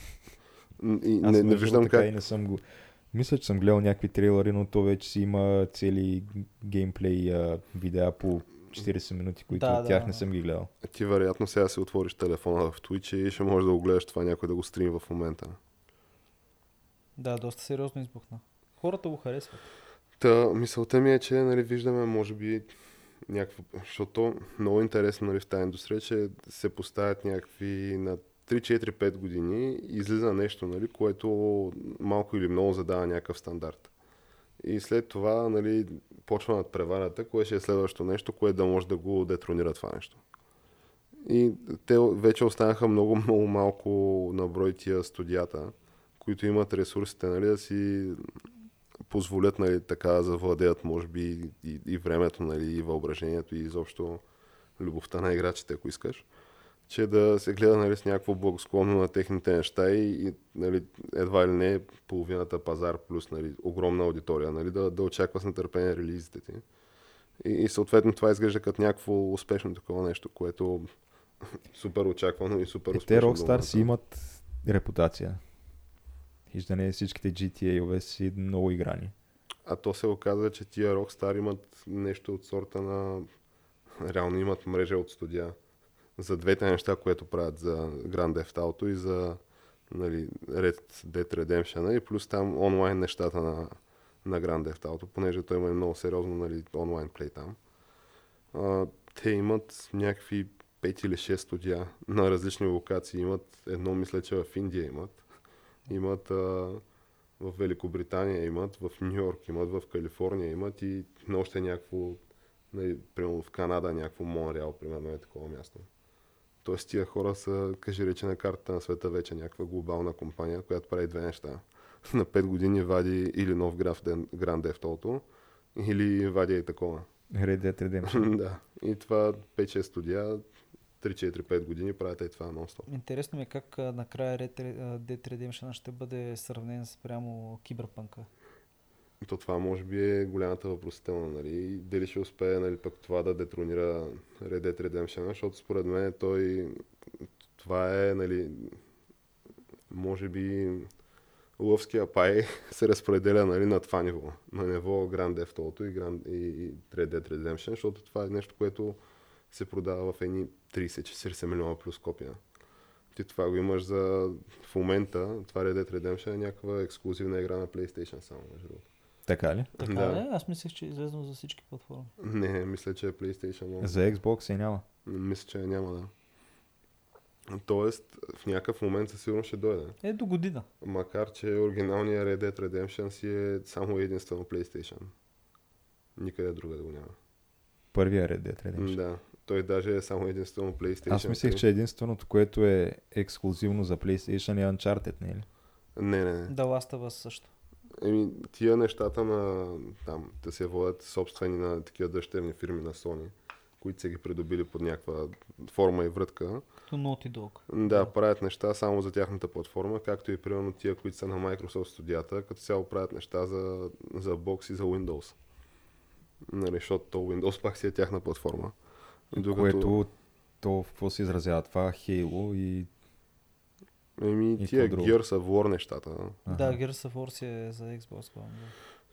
М, И не, Аз не между виждам така как... И не съм го... Мисля, че съм гледал някакви трейлери, но то вече си има цели геймплей а, видеа по 40 минути, които Да, от да, тях да. не съм ги гледал. Ти вероятно сега си отвориш телефона в Twitch и ще можеш да го гледаш това някой да го стрими в момента. Да, доста сериозно избухна. Хората го харесват. Та, мисълта ми е, че нали, виждаме, може би, някакво... Защото много интересно нали, в тази индустрия, че се поставят някакви на 3-4-5 години излиза нещо, нали, което малко или много задава някакъв стандарт. И след това нали, почва над преварата, кое ще е следващото нещо, което да може да го детронира това нещо. И те вече останаха много, много малко на брой тия студията, които имат ресурсите нали, да си позволят нали, така да завладеят, може би, и, и времето, нали, и въображението, и изобщо любовта на играчите, ако искаш, че да се гледа нали, с някакво благосклонно на техните неща и, и нали, едва ли не половината пазар плюс нали, огромна аудитория, нали, да, да очаква с нетърпение релизите ти. И, и съответно това изглежда като някакво успешно такова нещо, което супер очаквано и супер Е, те успешно. Rockstar си имат репутация. Виждане е всичките GTA-ове си много играни. А то се оказа, че тия Rockstar имат нещо от сорта на... Реално имат мрежа от студия за двете неща, което правят за Grand Theft Auto и за нали, Red Dead Redemption и плюс там онлайн нещата на, на Grand Theft Auto, понеже той има и много сериозно нали, онлайн плей там. А, те имат някакви 5 или 6 студия на различни локации. Имат едно, мисля, че в Индия имат. Имат а, в Великобритания имат, в Нью Йорк имат, в Калифорния имат и на още някакво, нали, примерно в Канада, някакво Монреал, примерно е такова място. Тоест тия хора са, кажи рече на картата на света вече някаква глобална компания, която прави две неща. На 5 години вади или нов граф Ден- Grand Theft Auto, или вади и такова. Red Dead Redemption. да. И това 5-6 студия, 3-4-5 години правят и това нон-стоп. Интересно ми е как а, накрая Red Red- а, Dead Redemption ще бъде сравнен спрямо Киберпанка. То това може би е голямата въпросителна, нали? Дали ще успее нали, пък това да детронира Red Dead Redemption, защото според мен той това е, нали, може би лъвския пай се разпределя нали, на това ниво. На ниво Grand Theft Auto и, Grand, и, и Red Dead Redemption, защото това е нещо, което се продава в едни 30-40 милиона плюс копия. Ти това го имаш за... В момента това Red Dead Redemption е някаква ексклюзивна игра на PlayStation само, между другото. Така ли? Така Да. да. ли? Аз мислех, че е излезнал за всички платформи. Не, мисля, че е PlayStation. Но... За Xbox и няма. Мисля, че я няма, да. Тоест, в някакъв момент със сигурност ще дойде. Е, до година. Макар, че оригиналният Red Dead Redemption си е само и единствено PlayStation. Никъде друга да го няма. Първия Red Dead Redemption. Да, той даже е само и единствено PlayStation. Аз мислех, 3. че единственото, което е ексклюзивно за PlayStation е Uncharted, не е ли? Не, не, не. Да, Last of Us също. Еми, тия нещата на там, да се водят собствени на такива дъщерни фирми на Sony, които са ги придобили под някаква форма и врътка. Като Naughty Dog. Да, правят неща само за тяхната платформа, както и примерно тия, които са на Microsoft студията, като цяло правят неща за, за Box и за Windows. Нали, защото то Windows пак си е тяхна платформа. Докато, Което то в какво се изразява това? е Halo и... Еми, и тия какво друго. Gears of War нещата, Аха. Да, Gears of War си е за Xbox главно.